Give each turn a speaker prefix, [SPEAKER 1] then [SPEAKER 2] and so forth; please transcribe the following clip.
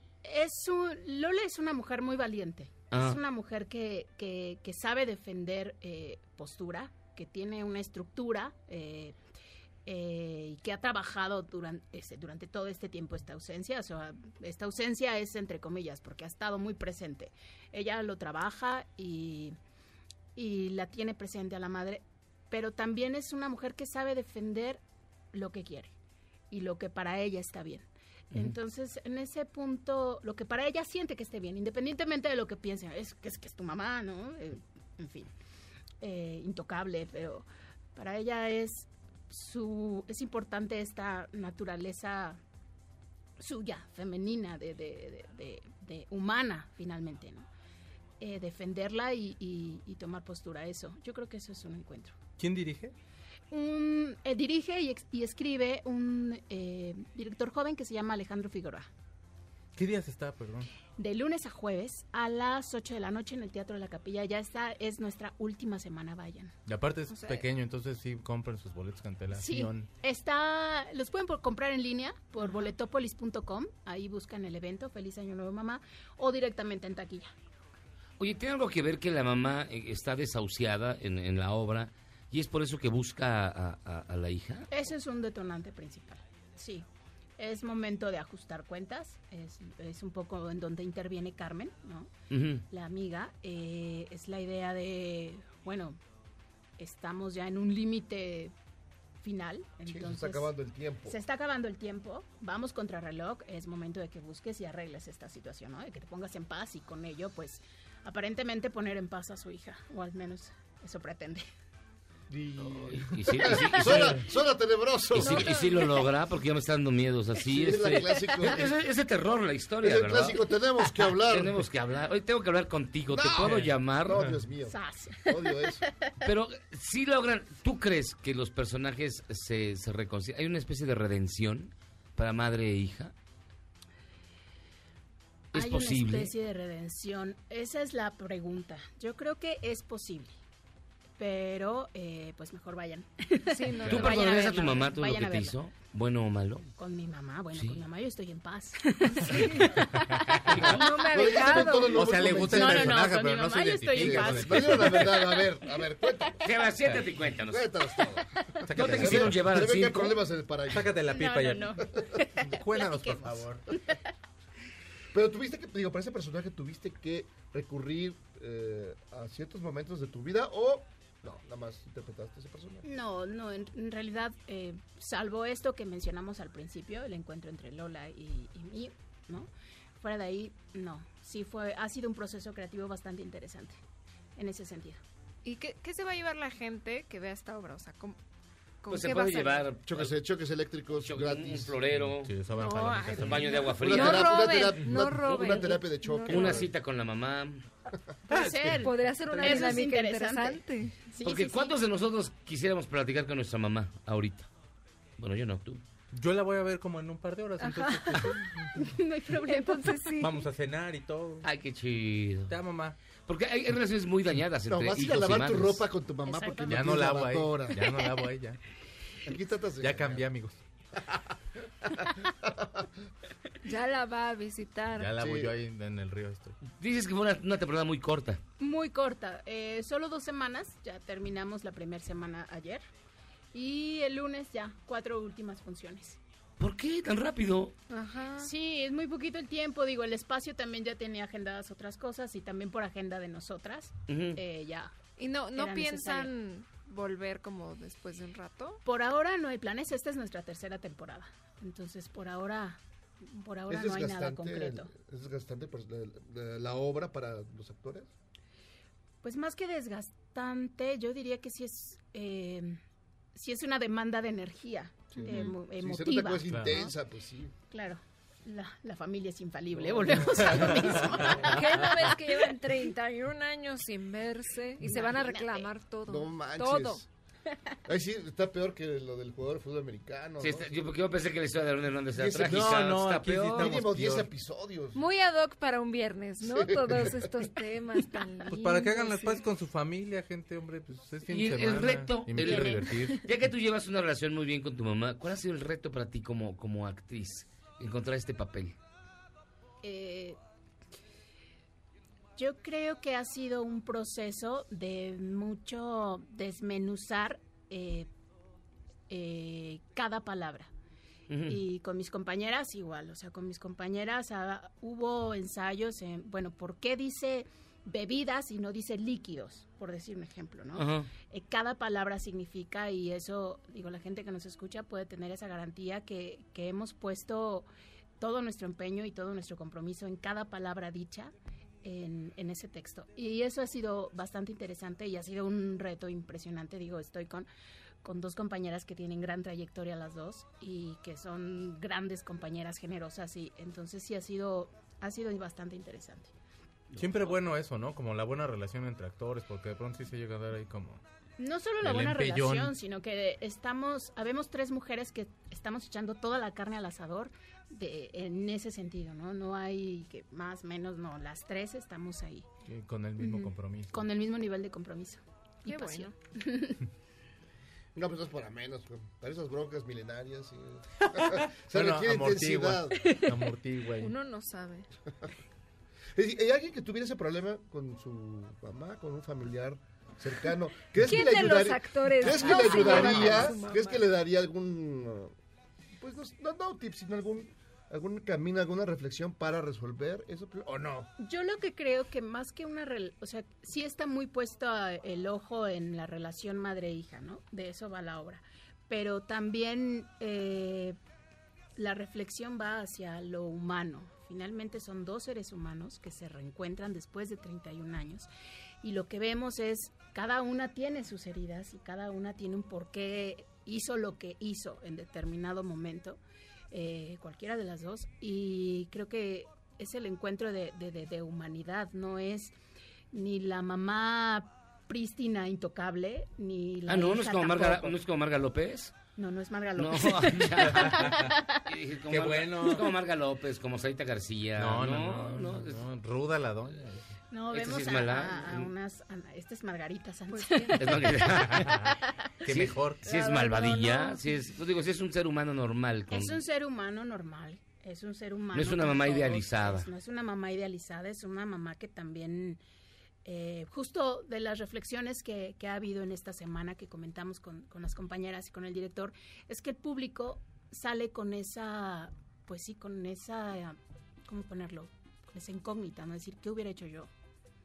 [SPEAKER 1] Es un, Lola es una mujer muy valiente.
[SPEAKER 2] Ah.
[SPEAKER 1] Es una mujer que, que, que sabe defender eh, postura, que tiene una estructura eh, eh, y que ha trabajado durante, durante todo este tiempo esta ausencia. O sea, esta ausencia es entre comillas porque ha estado muy presente. Ella lo trabaja y, y la tiene presente a la madre, pero también es una mujer que sabe defender lo que quiere y lo que para ella está bien. Entonces, en ese punto, lo que para ella siente que esté bien, independientemente de lo que piense, es que es, que es tu mamá, ¿no? Eh, en fin, eh, intocable, pero para ella es su es importante esta naturaleza suya, femenina, de, de, de- de- de humana, finalmente, ¿no? Eh, defenderla y, y- y tomar postura, eso. Yo creo que eso es un encuentro.
[SPEAKER 3] ¿Quién dirige?
[SPEAKER 1] Un, eh, dirige y escribe un eh, director joven que se llama Alejandro Figueroa.
[SPEAKER 3] ¿Qué días está, perdón?
[SPEAKER 1] De lunes a jueves a las 8 de la noche en el Teatro de la Capilla. Ya está, es nuestra última semana, vayan.
[SPEAKER 3] Y aparte es
[SPEAKER 1] O sea,
[SPEAKER 3] pequeño, entonces sí compren sus boletos con
[SPEAKER 1] Sí, está, los pueden por- comprar en línea por boletopolis.com. Ahí buscan el evento, Feliz Año Nuevo Mamá, o directamente en taquilla.
[SPEAKER 2] Oye, ¿tiene algo que ver que la mamá eh, está desahuciada en, en la obra y es por eso que busca a, a- a la hija?
[SPEAKER 1] Ese es un detonante principal. Sí. Es momento de ajustar cuentas. Es, es un poco en donde interviene Carmen, ¿no? La amiga. Eh, es la idea de, bueno, estamos ya en un límite final.
[SPEAKER 4] Sí, se
[SPEAKER 1] Entonces,
[SPEAKER 4] está acabando el tiempo.
[SPEAKER 1] Se está acabando el tiempo. Vamos contra reloj. Es momento de que busques y arregles esta situación, ¿no? De que te pongas en paz y con ello, pues, aparentemente poner en paz a su hija. O al menos eso pretende.
[SPEAKER 4] Y...
[SPEAKER 2] Y sí, y sí, y sí-
[SPEAKER 4] suena, suena tenebroso.
[SPEAKER 2] y sí- lo logra porque ya me está dando miedos así.
[SPEAKER 4] Sí, es la
[SPEAKER 2] este,
[SPEAKER 4] clásico.
[SPEAKER 2] es, es- es de terror la historia,
[SPEAKER 4] Es el
[SPEAKER 2] ¿verdad?
[SPEAKER 4] clásico, tenemos que hablar.
[SPEAKER 2] Tenemos que hablar. Hoy tengo que hablar contigo. ¿Te puedo llamar?
[SPEAKER 4] No, Dios mío.
[SPEAKER 1] Sas.
[SPEAKER 4] Odio eso.
[SPEAKER 2] Pero sí logran. ¿Tú crees que los personajes se, se reconcilian? ¿Hay una especie de redención para madre e hija? ¿Es
[SPEAKER 1] Hay
[SPEAKER 2] posible?
[SPEAKER 1] una especie de redención. Esa es la pregunta. Yo creo que es posible. Pero, eh, pues mejor vayan.
[SPEAKER 5] Sí, no,
[SPEAKER 2] ¿Tú
[SPEAKER 5] no.
[SPEAKER 2] Perdonarías a,
[SPEAKER 1] verla,
[SPEAKER 2] tu mamá todo lo que
[SPEAKER 1] a
[SPEAKER 2] te hizo? ¿Bueno o malo?
[SPEAKER 1] Con mi mamá, bueno,
[SPEAKER 2] Sí.
[SPEAKER 1] con mi mamá yo estoy en paz.
[SPEAKER 5] No me ha dejado.
[SPEAKER 3] O sea, le gusta el
[SPEAKER 1] No, no, no,
[SPEAKER 3] personaje,
[SPEAKER 1] con
[SPEAKER 3] pero
[SPEAKER 1] mi
[SPEAKER 3] no se
[SPEAKER 1] mamá yo estoy en paz.
[SPEAKER 4] No la verdad, a ver, a ver, cuéntanos.
[SPEAKER 2] Jeva, siéntate y cuéntanos.
[SPEAKER 4] Cuéntanos todo.
[SPEAKER 2] ¿No te quisieron llevar al circo?
[SPEAKER 4] problemas en el paraíso.
[SPEAKER 3] sácate la pipa
[SPEAKER 1] no,
[SPEAKER 3] ya.
[SPEAKER 1] no, no.
[SPEAKER 3] Cuéntanos, por favor.
[SPEAKER 4] Pero tuviste que, digo, para ese personaje tuviste que recurrir eh, a ciertos momentos de tu vida o no, nada más interpretaste ese personaje.
[SPEAKER 1] No, no, en, en realidad, eh, salvo esto que mencionamos al principio, el encuentro entre Lola y, y mí, ¿no? Fuera de ahí, no. Sí fue, ha sido un proceso creativo bastante interesante en ese sentido.
[SPEAKER 5] ¿Y qué, qué se va a llevar la gente que vea esta obra? O sea, ¿cómo,
[SPEAKER 2] Pues se
[SPEAKER 5] va a
[SPEAKER 2] puede llevar
[SPEAKER 4] Choques, choques eléctricos
[SPEAKER 2] choque-
[SPEAKER 4] gratis.
[SPEAKER 2] un florero,
[SPEAKER 3] Sí,
[SPEAKER 5] No,
[SPEAKER 2] un baño de agua fría,
[SPEAKER 5] No
[SPEAKER 4] una
[SPEAKER 5] roben,
[SPEAKER 4] terapia-
[SPEAKER 5] no
[SPEAKER 4] una-
[SPEAKER 5] roben.
[SPEAKER 4] una terapia de choque.
[SPEAKER 2] una cita con la mamá.
[SPEAKER 1] Puede ser.
[SPEAKER 5] Podría ser una
[SPEAKER 1] Eso es
[SPEAKER 5] dinámica
[SPEAKER 1] interesante.
[SPEAKER 5] interesante.
[SPEAKER 1] Sí,
[SPEAKER 2] Porque
[SPEAKER 1] sí, sí.
[SPEAKER 2] ¿cuántos de nosotros quisiéramos platicar con nuestra mamá ahorita? Bueno, yo no, tú.
[SPEAKER 3] Yo la voy a ver como en un par de horas. Entonces, pues,
[SPEAKER 1] no hay problema.
[SPEAKER 5] Entonces sí.
[SPEAKER 3] vamos a cenar y todo.
[SPEAKER 2] Ay, qué chido.
[SPEAKER 3] Te amo, mamá.
[SPEAKER 2] Porque hay, relaciones muy dañadas
[SPEAKER 4] No,
[SPEAKER 2] entre
[SPEAKER 4] vas a ir a
[SPEAKER 2] hijos y
[SPEAKER 4] lavar tu ropa con tu mamá porque.
[SPEAKER 3] Ya no lavo ahí. Ya no lavo ahí, ya.
[SPEAKER 4] Aquí tratas de
[SPEAKER 3] Ya cambié, amigos.
[SPEAKER 5] Ya la va a visitar.
[SPEAKER 3] Ya la voy
[SPEAKER 2] Sí.
[SPEAKER 3] yo ahí en el río. Estoy.
[SPEAKER 2] Dices que fue una, una temporada muy corta.
[SPEAKER 1] Muy corta, eh, solo dos semanas, ya terminamos la primera semana ayer. Y el lunes ya, cuatro últimas funciones.
[SPEAKER 2] ¿Por qué tan rápido?
[SPEAKER 5] Ajá.
[SPEAKER 1] Sí, es muy poquito el tiempo, digo, el espacio también ya tenía agendadas otras cosas y también por agenda de nosotras, eh, ya.
[SPEAKER 5] ¿Y no, no piensan volver como después de un rato?
[SPEAKER 1] Por ahora no hay planes, esta es nuestra tercera temporada. Entonces, por ahora, por ahora
[SPEAKER 4] ¿Es
[SPEAKER 1] no hay nada concreto.
[SPEAKER 4] ¿Es desgastante pues, la, obra para los actores?
[SPEAKER 1] Pues más que desgastante, yo diría que sí es, eh, sí es una demanda de energía
[SPEAKER 4] Sí.
[SPEAKER 1] emo-
[SPEAKER 4] Sí, se
[SPEAKER 1] emotiva.
[SPEAKER 4] nota que es
[SPEAKER 1] ¿no?
[SPEAKER 4] intensa, pues sí.
[SPEAKER 1] Claro, la, la familia es infalible, volvemos a lo mismo.
[SPEAKER 5] ¿Qué no ves que llevan 31 años sin verse y se van a reclamar todo?
[SPEAKER 4] No manches.
[SPEAKER 5] Todo.
[SPEAKER 4] Ay, sí, está peor que lo del jugador de fútbol americano.
[SPEAKER 2] Sí,
[SPEAKER 4] ¿no?
[SPEAKER 2] está- yo, porque yo pensé que la historia de Aaron Hernández era trágica.
[SPEAKER 3] No, no,
[SPEAKER 2] está
[SPEAKER 3] aquí sí
[SPEAKER 2] peor.
[SPEAKER 4] Mínimo 10
[SPEAKER 3] peor.
[SPEAKER 4] episodios.
[SPEAKER 5] Muy ad hoc para un viernes, ¿no?
[SPEAKER 4] Sí.
[SPEAKER 5] Todos estos temas tan
[SPEAKER 3] Pues para que hagan
[SPEAKER 5] lindos
[SPEAKER 3] las
[SPEAKER 5] y-
[SPEAKER 3] paces con su familia, gente, hombre, pues es fin
[SPEAKER 2] Y
[SPEAKER 3] de semana.
[SPEAKER 2] el reto,
[SPEAKER 3] Y me
[SPEAKER 2] el-
[SPEAKER 3] divertir.
[SPEAKER 2] ya que tú llevas una relación muy bien con tu mamá, ¿cuál ha sido el reto para ti como, como actriz? Encontrar este papel.
[SPEAKER 1] Eh, yo creo que ha sido un proceso de mucho desmenuzar eh, eh, cada palabra. Y con mis compañeras igual, o sea, con mis compañeras ah, hubo ensayos en, bueno, ¿por qué dice bebidas y no dice líquidos? Por decir un ejemplo, ¿no? Eh, cada palabra significa y eso, digo, la gente que nos escucha puede tener esa garantía que, que hemos puesto todo nuestro empeño y todo nuestro compromiso en cada palabra dicha en, en ese texto. Y eso ha sido bastante interesante y ha sido un reto impresionante. Digo, estoy con, con dos compañeras que tienen gran trayectoria las dos y que son grandes compañeras generosas y entonces sí ha sido, ha sido bastante interesante.
[SPEAKER 3] Siempre bueno eso, ¿no? Como la buena relación entre actores, porque de pronto sí se llega a dar ahí como...
[SPEAKER 1] No solo la buena
[SPEAKER 3] empellón.
[SPEAKER 1] relación, sino que estamos, habemos tres mujeres que estamos echando toda la carne al asador de, en ese sentido, ¿no? No hay que más, menos, no, las tres estamos ahí,
[SPEAKER 3] y con el mismo
[SPEAKER 1] Ujú.
[SPEAKER 3] compromiso.
[SPEAKER 1] con el mismo nivel de compromiso y
[SPEAKER 5] Qué
[SPEAKER 1] pasión.
[SPEAKER 4] No, pues no es para menos, güey. Para esas broncas milenarias. Sí. Se
[SPEAKER 3] Bueno,
[SPEAKER 4] requiere
[SPEAKER 3] amortigua.
[SPEAKER 4] intensidad.
[SPEAKER 3] Amortigua y-
[SPEAKER 5] Uno no sabe.
[SPEAKER 4] ¿Hay alguien que tuviera ese problema con su mamá, con un familiar cercano? ¿Crees
[SPEAKER 5] ¿Quién
[SPEAKER 4] que le
[SPEAKER 5] de los
[SPEAKER 4] ayudaría?
[SPEAKER 5] actores
[SPEAKER 4] ¿Crees que
[SPEAKER 5] no
[SPEAKER 4] le
[SPEAKER 5] se lleva
[SPEAKER 4] ayudaría? ¿Crees que le daría algún, uh, pues no, no, no tip, sino algún, algún camino, alguna reflexión para resolver eso? ¿O no?
[SPEAKER 1] Yo lo que creo que más que una, o sea, sí está muy puesto el ojo en la relación madre-hija, ¿no? De eso va la obra. Pero también eh, la reflexión va hacia lo humano. Finalmente son dos seres humanos que se reencuentran después de 31 años y lo que vemos es cada una tiene sus heridas y cada una tiene un porqué hizo lo que hizo en determinado momento, eh, cualquiera de las dos y creo que es el encuentro de, de- de- de humanidad, no es ni la mamá prístina, intocable, ni la
[SPEAKER 2] Ah, no, no es como Marga, no es como Marga López.
[SPEAKER 1] No, no es Marga
[SPEAKER 2] No,
[SPEAKER 1] López.
[SPEAKER 2] como
[SPEAKER 3] Qué
[SPEAKER 2] Marga-
[SPEAKER 3] bueno.
[SPEAKER 2] Es como Marga López, como Sarita García.
[SPEAKER 3] No, no, no,
[SPEAKER 2] es-
[SPEAKER 3] no, ruda la doña.
[SPEAKER 1] No,
[SPEAKER 2] Esta
[SPEAKER 1] vemos
[SPEAKER 2] sí es
[SPEAKER 1] a,
[SPEAKER 2] mala.
[SPEAKER 1] a- a unas... a- esta es Margarita Sánchez.
[SPEAKER 2] Es Margarita.
[SPEAKER 3] Qué
[SPEAKER 2] Sí,
[SPEAKER 3] mejor.
[SPEAKER 2] Si es
[SPEAKER 1] no,
[SPEAKER 2] malvadilla,
[SPEAKER 1] no.
[SPEAKER 2] si es, pues digo, si es un ser humano normal. Con,
[SPEAKER 1] Es un ser humano normal, es un ser humano.
[SPEAKER 2] No es una mamá
[SPEAKER 1] todos,
[SPEAKER 2] idealizada.
[SPEAKER 1] es- no es una mamá idealizada, es una mamá que también, eh, justo de las reflexiones que, que ha habido en esta semana que comentamos con, con las compañeras y con el director, es que el público sale con esa, pues sí, con esa, ¿cómo ponerlo? Con esa incógnita, ¿no? Es decir, ¿qué hubiera hecho yo?